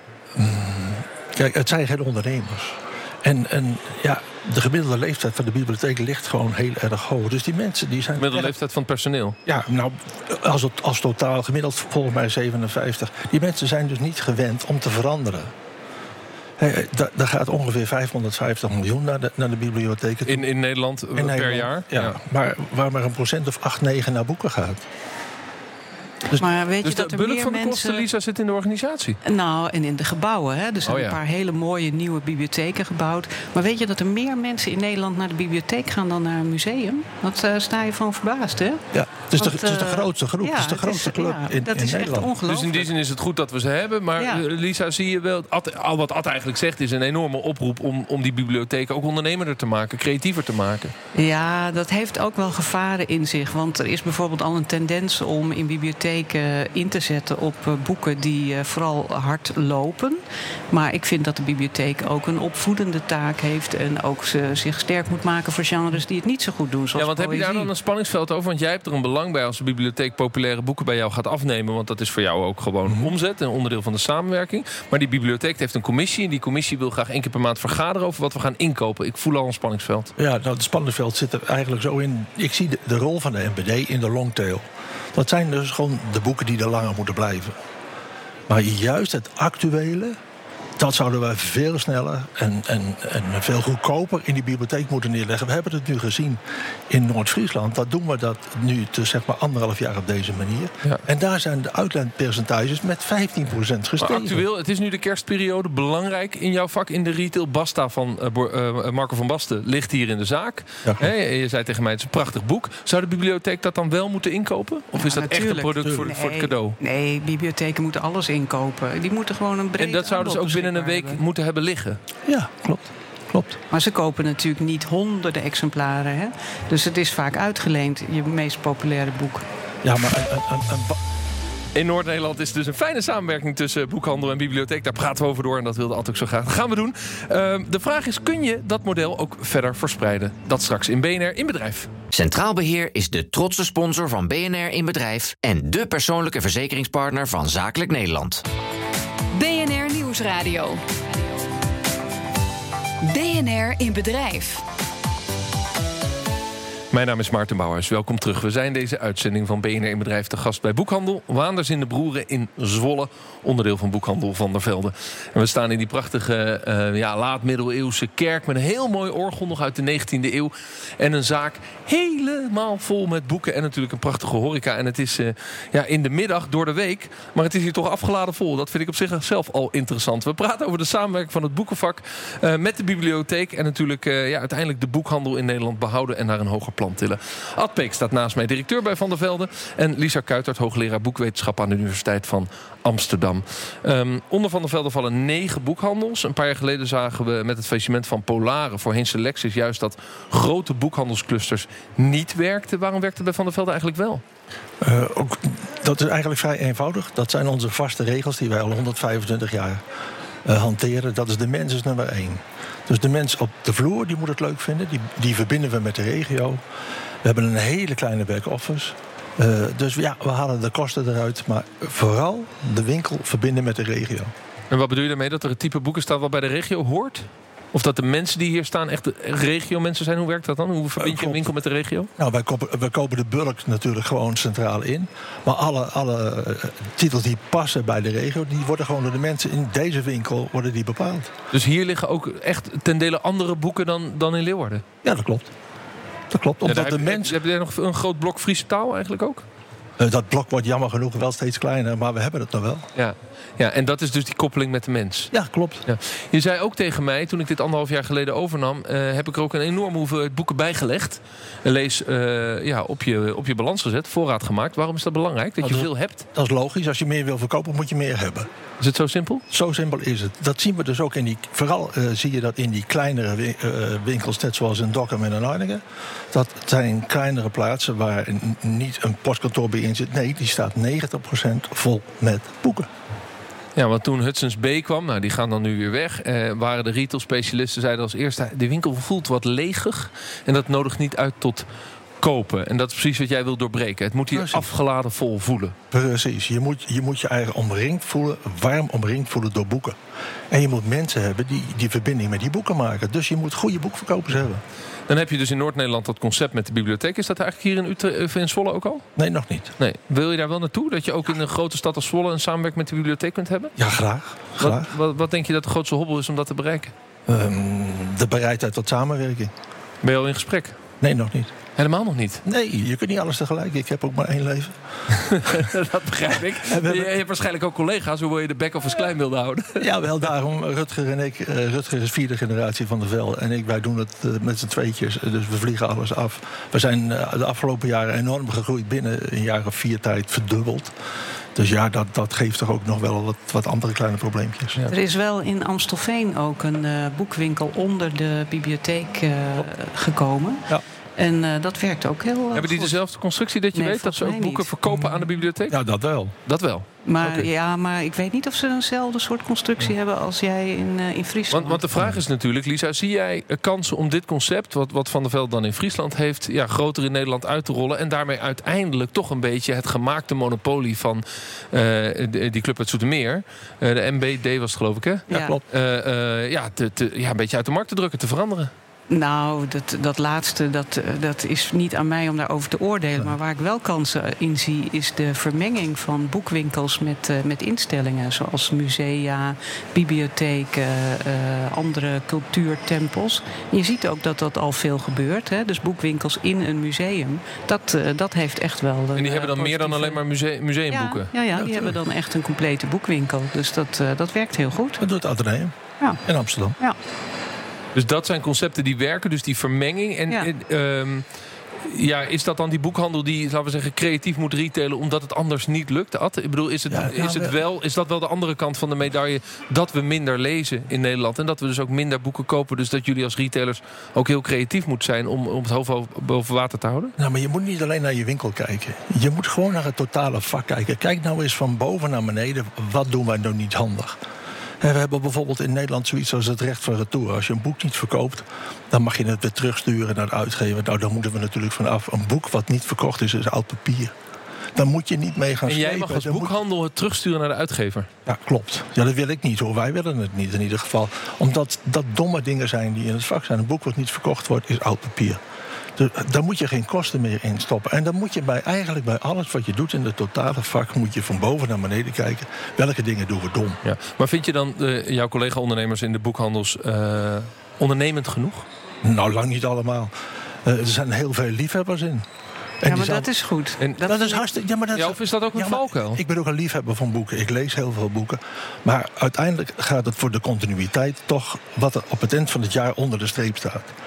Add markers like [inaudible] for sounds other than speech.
Kijk, het zijn geen ondernemers. En, en ja, de gemiddelde leeftijd van de bibliotheek ligt gewoon heel erg hoog. Dus die mensen die zijn. Middelde erg- leeftijd van het personeel. Ja, nou, als, het, als totaal gemiddeld volgens mij 57. Die mensen zijn dus niet gewend om te veranderen. Hey, daar, daar gaat ongeveer 550 miljoen naar de, naar de bibliotheken. In, in Nederland In per Nederland. jaar? Ja, Maar waar maar een procent of 8, 9 naar boeken gaat. Maar weet Dus je dat de er bulk meer van de kosten, mensen... Lisa, zit in de organisatie. Nou, en in de gebouwen. Hè. Er zijn Oh ja. een paar hele mooie nieuwe bibliotheken gebouwd. Maar weet je dat er meer mensen in Nederland naar de bibliotheek gaan dan naar een museum? Dat eh, sta je van verbaasd, hè? Ja, het is, de, het is de eh, grootste groep, ja, het is de grootste is- club ja, in, dat in is echt Nederland. ongelooflijk. Dus in die zin is het goed dat we ze hebben. Maar Ja. eh, Lisa, zie je wel... Ad, al wat Ad eigenlijk zegt is een enorme oproep... om, om die bibliotheken ook ondernemender te maken, creatiever te maken. Ja, dat heeft ook wel gevaren in zich. Want er is bijvoorbeeld al een tendens om in bibliotheken in te zetten op eh, boeken die eh, vooral hard lopen. Maar ik vind dat de bibliotheek ook een opvoedende taak heeft. En ook ze zich sterk moet maken voor genres die het niet zo goed doen. Zoals Ja, want heb je daar dan een spanningsveld over? Want jij hebt er een belang bij als de bibliotheek populaire boeken bij jou gaat afnemen. Want dat is voor jou ook gewoon Mhm. omzet en onderdeel van de samenwerking. Maar die bibliotheek heeft een commissie. En die commissie wil graag één keer per maand vergaderen over wat we gaan inkopen. Ik voel al een spanningsveld. Ja, nou, het spannenveld zit er eigenlijk zo in. Ik zie de, de rol van de NBD in de longtail. Dat zijn dus gewoon de boeken die er langer moeten blijven. Maar juist het actuele, dat zouden wij veel sneller en, en, en veel goedkoper in die bibliotheek moeten neerleggen. We hebben het nu gezien in Noord-Friesland. Dat doen we dat nu te zeg maar anderhalf jaar op deze manier. Ja. En daar zijn de uitleenpercentages met 15% Maar gestegen. actueel, het is nu de kerstperiode. Belangrijk in jouw vak in de retail. Basta van eh, eh, Marco van Basten ligt hier in de zaak. Ja, je zei tegen mij, het is een prachtig boek. Zou de bibliotheek dat dan wel moeten inkopen? Of Ja, is dat echt een product voor, voor het cadeau? Nee, bibliotheken moeten alles inkopen. Die moeten gewoon een breed En dat zouden ze ook aanbod binnen een week moeten hebben liggen. Ja, klopt. klopt. Maar ze kopen natuurlijk niet honderden exemplaren. Hè? Dus het is vaak uitgeleend, je meest populaire boek. Ja, maar een, een, een, een ba- In Noord-Nederland is dus een fijne samenwerking tussen boekhandel en bibliotheek. Daar praten we over door en dat wilde Ad ook zo graag. Dat gaan we doen. Ehm, de vraag is, kun je dat model ook verder verspreiden? Dat straks in BNR in bedrijf. Centraal Beheer is de trotse sponsor van BNR in Bedrijf en de persoonlijke verzekeringspartner van Zakelijk Nederland. Nieuwsradio. BNR in Bedrijf. Mijn naam is Maarten Bouwhuis. Welkom terug. We zijn deze uitzending van BNR in Bedrijf te gast bij Boekhandel. Waanders in de Broeren in Zwolle. Onderdeel van Boekhandel Van der Velde. En we staan in die prachtige eh, ja, laat-middeleeuwse kerk... met een heel mooi orgel nog uit de 19e eeuw. En een zaak helemaal vol met boeken. En natuurlijk een prachtige horeca. En het is eh, ja, in de middag door de week. Maar het is hier toch afgeladen vol. Dat vind ik op zichzelf al interessant. We praten over de samenwerking van het boekenvak... eh, met de bibliotheek. En natuurlijk ja, uiteindelijk de boekhandel in Nederland behouden... en naar een hoger Ad Peek staat naast mij, directeur bij Van der Velde. En Lisa Kuitert, hoogleraar boekwetenschap aan de Universiteit van Amsterdam. Ehm, onder Van der Velde vallen negen boekhandels. Een paar jaar geleden zagen we met het faillissement van Polaren... voorheen Selectis juist dat grote boekhandelsclusters niet werkten. Waarom werkte bij Van der Velde eigenlijk wel? Eh, ook, dat is eigenlijk vrij eenvoudig. Dat zijn onze vaste regels die wij al 125 jaar eh, hanteren. Dat is de mens is nummer één. Dus de mens op de vloer die moet het leuk vinden. Die, die verbinden we met de regio. We hebben een hele kleine back-office. Eh, dus ja, we halen de kosten eruit. Maar vooral de winkel verbinden met de regio. En wat bedoel je daarmee? Dat er een type boeken staat wat bij de regio hoort? Of dat de mensen die hier staan echt regio-mensen zijn? Hoe werkt dat dan? Hoe verbind je een winkel met de regio? Nou, wij kopen, wij kopen de bulk natuurlijk gewoon centraal in. Maar alle, alle eh, titels die passen bij de regio... die worden gewoon door de mensen in deze winkel worden die bepaald. Dus hier liggen ook echt ten dele andere boeken dan, dan in Leeuwarden. Ja, dat klopt. Dat klopt, omdat de heb, mens... Heb je nog een groot blok Friese taal eigenlijk ook? Eh, dat blok wordt jammer genoeg wel steeds kleiner, maar we hebben het nog wel. Ja. ja, en dat is dus die koppeling met de mens. Ja, klopt. Ja. Je zei ook tegen mij, toen ik dit anderhalf jaar geleden overnam... eh, heb ik er ook een enorme hoeveelheid boeken bijgelegd. En lees eh, ja, op, je, op je balans gezet, voorraad gemaakt. Waarom is dat belangrijk, dat je veel hebt? Dat is logisch. Als je meer wil verkopen, moet je meer hebben. Is het zo simpel? Zo simpel is het. Dat zien we dus ook in die... Vooral zie je dat in die kleinere wi- winkels, net zoals in Dokkum en in Arnhem. Dat zijn kleinere plaatsen waar niet een postkantoor bij Nee, die staat 90% vol met boeken. Ja, want toen Hudson's B kwam, nou die gaan dan nu weer weg... Eh, waren de retail specialisten zeiden als eerste... de winkel voelt wat leegig en dat nodigt niet uit tot kopen. En dat is precies wat jij wil doorbreken. Het moet hier Precies. afgeladen vol voelen. Precies. Je moet, je moet je eigen omringd voelen, warm omringd voelen door boeken. En je moet mensen hebben die die verbinding met die boeken maken. Dus je moet goede boekverkopers hebben. Dan heb je dus in Noord-Nederland dat concept met de bibliotheek. Is dat eigenlijk hier in, Utrecht, of in Zwolle ook al? Nee, nog niet. Nee. Wil je daar wel naartoe? Dat je ook in een grote stad als Zwolle een samenwerking met de bibliotheek kunt hebben? Ja, graag. Wat, graag. wat, wat denk je dat de grootste hobbel is om dat te bereiken? Ehm, de bereidheid tot samenwerking. Ben je al in gesprek? Nee, nog niet. Helemaal nog niet. Nee, je kunt niet alles tegelijk. Ik heb ook maar één leven. [laughs] dat begrijp ik. [laughs] je hebt waarschijnlijk ook collega's hoe wil je de back-office klein wilde houden. [laughs] Ja, wel daarom. Rutger en ik. eh, Rutger is vierde generatie van de Vel. En ik, wij doen het eh, met z'n tweetjes. Dus we vliegen alles af. We zijn eh, de afgelopen jaren enorm gegroeid. Binnen een jaar of vier tijd verdubbeld. Dus ja, dat, dat geeft toch ook nog wel wat, wat andere kleine probleempjes. Ja. Er is wel in Amstelveen ook een eh, boekwinkel onder de bibliotheek eh, gekomen. Ja. En eh, dat werkt ook heel Hebben die dezelfde constructie dat je Nee, weet dat ze ook boeken niet. verkopen aan de bibliotheek? Ja, dat wel. Dat wel. Maar, ja, maar ik weet niet of ze eenzelfde soort constructie hebben als jij in, eh, in Friesland. Want, want de vraag is natuurlijk, Lisa, zie jij eh, kansen om dit concept, wat, wat Van der Veld dan in Friesland heeft, ja, groter in Nederland uit te rollen en daarmee uiteindelijk toch een beetje het gemaakte monopolie van eh, die club uit Zoetermeer, eh, de MBD was het geloof ik hè, Ja, klopt. Eh, eh, ja, te, te- ja, een beetje uit de markt te drukken, te veranderen. Nou, dat, dat laatste, dat, eh, dat is niet aan mij om daarover te oordelen. Maar waar ik wel kansen in zie, is de vermenging van boekwinkels met, eh, met instellingen. Zoals musea, bibliotheken, eh, andere cultuurtempels. Je ziet ook dat dat al veel gebeurt. Hè? Dus boekwinkels in een museum, dat, eh, dat heeft echt wel... En die hebben dan meer dan alleen maar muse- museumboeken. Ja, ja, ja, die hebben dan echt een complete boekwinkel. Dus dat, eh, dat werkt heel goed. Dat doet het Atheneum Ja. in Amsterdam. Ja. Dus dat zijn concepten die werken, dus die vermenging. En Ja. eh, ehm, ja, is dat dan die boekhandel die, laten we zeggen, creatief moet retailen omdat het anders niet lukt? Ad? Ik bedoel, is, het, Ja, nou, is, het wel- is dat wel de andere kant van de medaille dat we minder lezen in Nederland en dat we dus ook minder boeken kopen? Dus dat jullie als retailers ook heel creatief moeten zijn om, om het hoofd boven water te houden? Nou, maar je moet niet alleen naar je winkel kijken. Je moet gewoon naar het totale vak kijken. Kijk nou eens van boven naar beneden. Wat doen wij nou niet handig? En we hebben bijvoorbeeld in Nederland zoiets als het recht van retour. Als je een boek niet verkoopt, dan mag je het weer terugsturen naar de uitgever. Nou, daar moeten we natuurlijk vanaf. Een boek wat niet verkocht is, is oud papier. Dan moet je niet mee gaan En jij mag als Dan moet- boekhandel het terugsturen naar de uitgever. Ja, klopt. Ja, dat wil ik niet hoor. Wij willen het niet in ieder geval. Omdat dat domme dingen zijn die in het vak zijn. Een boek wat niet verkocht wordt, is oud papier. Dus daar moet je geen kosten meer in stoppen. En dan moet je bij, eigenlijk bij alles wat je doet in het totale vak... moet je van boven naar beneden kijken. Welke dingen doen we dom? Ja. Maar vind je dan eh, jouw collega-ondernemers in de boekhandels eh, ondernemend genoeg? Nou, lang niet allemaal. Eh, er zijn heel veel liefhebbers in. En ja, maar zal- dat is goed. En- dat is ik- hartstikke... Ja, maar dat Ja, of is dat ook een Ja, valkuil? Ik ben ook een liefhebber van boeken. Ik lees heel veel boeken. Maar uiteindelijk gaat het voor de continuïteit toch wat er op het eind van het jaar onder de streep staat.